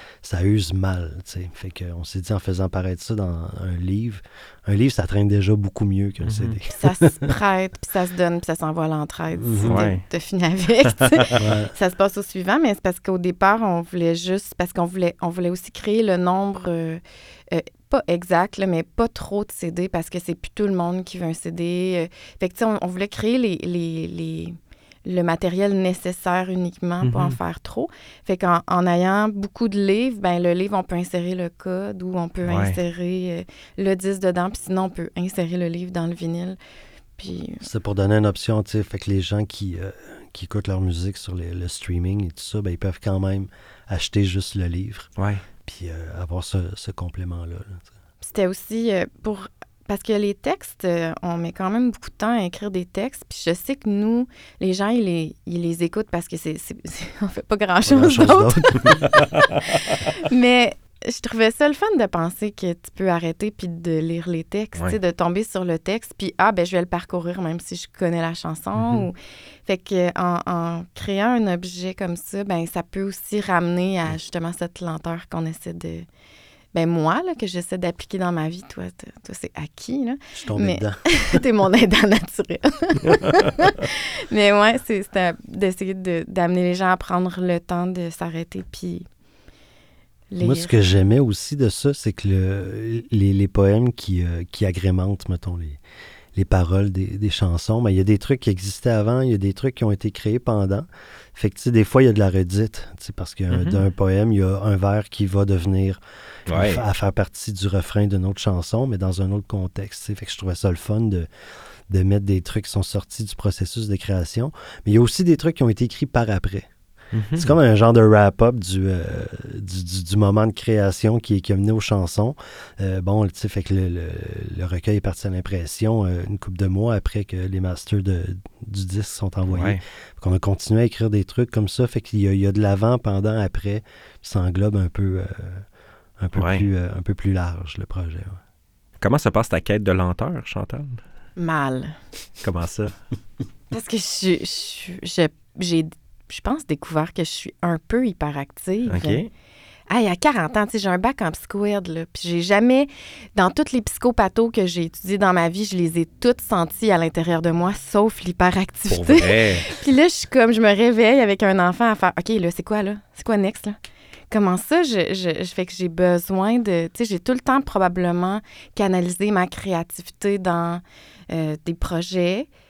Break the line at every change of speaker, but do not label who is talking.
ça use mal. sais. Fait qu'on s'est dit en faisant paraître ça dans un livre, un livre, ça traîne déjà beaucoup mieux qu'un mhm. CD.
ça se prête, puis ça se donne, puis ça s'envoie à l'entraide. Mm fini avec. Ça se passe au suivant, mais c'est parce qu'au départ, on voulait juste, parce qu'on voulait, on voulait aussi créer le nombre. Euh, euh, pas exact, mais pas trop de CD parce que c'est plus tout le monde qui veut un CD. Euh. fait que, on, on voulait créer les, les le matériel nécessaire uniquement pour en mhm. faire trop. Fait qu'en en ayant beaucoup de livres, ben le livre, on peut insérer le code ou on peut insérer euh, le disque dedans, puis sinon, on peut insérer le livre dans le vinyle. Puis...
C'est pour donner une option, tu sais, fait que les gens qui, euh, qui écoutent leur musique sur le streaming et tout ça, ben, ils peuvent quand même acheter juste le livre.
Ouais.
Puis euh, avoir ce, ce complément-là.
C'était aussi pour parce que les textes, euh, on met quand même beaucoup de temps à écrire des textes. Puis je sais que nous, les gens, ils les, ils les écoutent parce que c'est, on fait pas grand-chose d'autre. Mais je trouvais ça le fun de penser que tu peux arrêter puis de lire les textes, de tomber sur le texte, puis ah, ben je vais le parcourir même si je connais la chanson. Mm-hmm. ou... Fait que en, en, créant un objet comme ça, ben ça peut aussi ramener à justement cette lenteur qu'on essaie de ben moi, là, que j'essaie d'appliquer dans ma vie, toi, toi c'est acquis. Là.
Je suis tombée dedans.
t'es mon aidant naturel. Mais ouais, c'est d'essayer d'amener les gens à prendre le temps de s'arrêter puis lire.
Moi, ce que j'aimais aussi de ça, c'est que le- les, les poèmes qui, euh, qui agrémentent, mettons, les, les paroles des, des chansons, ben, il y a des trucs qui existaient avant, il y a des trucs qui ont été créés pendant. Fait que, tu sais, des fois, il y a de la redite, parce que
Mhm.
d'un poème, il y a un vers qui va devenir
Ouais.
à faire partie du refrain d'une autre chanson, mais dans un autre contexte. Fait que je trouvais ça le fun de, de mettre des trucs qui sont sortis du processus de création. Mais il y a aussi des trucs qui ont été écrits par après.
Mhm.
C'est comme un genre de wrap-up du, euh, du, du- du moment de création qui, qui a mené aux chansons. Euh, bon, tu sais, fait que le, le- le recueil est parti à l'impression euh, une couple de mois après que les masters de, du disque sont envoyés.
Ouais.
Qu'on a continué à écrire des trucs comme ça. Fait qu'il y a, il y a de l'avant, pendant, après. Puis ça englobe un peu, euh, un, peu
Ouais.
plus, euh, un peu plus large, le projet. ouais.
Comment se passe ta quête de lenteur, Chantal?
Mal.
Comment ça?
Parce que je, je, je- j'ai, je pense, découvert que je suis un peu hyperactive.
OK.
Hey, à 40 ans, j'ai un bac en psychoède, là. Puis j'ai jamais, dans tous les psychopathos que j'ai étudiés dans ma vie, je les ai toutes sentis à l'intérieur de moi, sauf l'hyperactivité. Puis là, je suis comme, je me réveille avec un enfant à faire, OK, là, c'est quoi, là? C'est quoi next, là? Comment ça, je, je, je fais que j'ai besoin de, tu sais, j'ai tout le temps probablement canalisé ma créativité dans euh, des projets.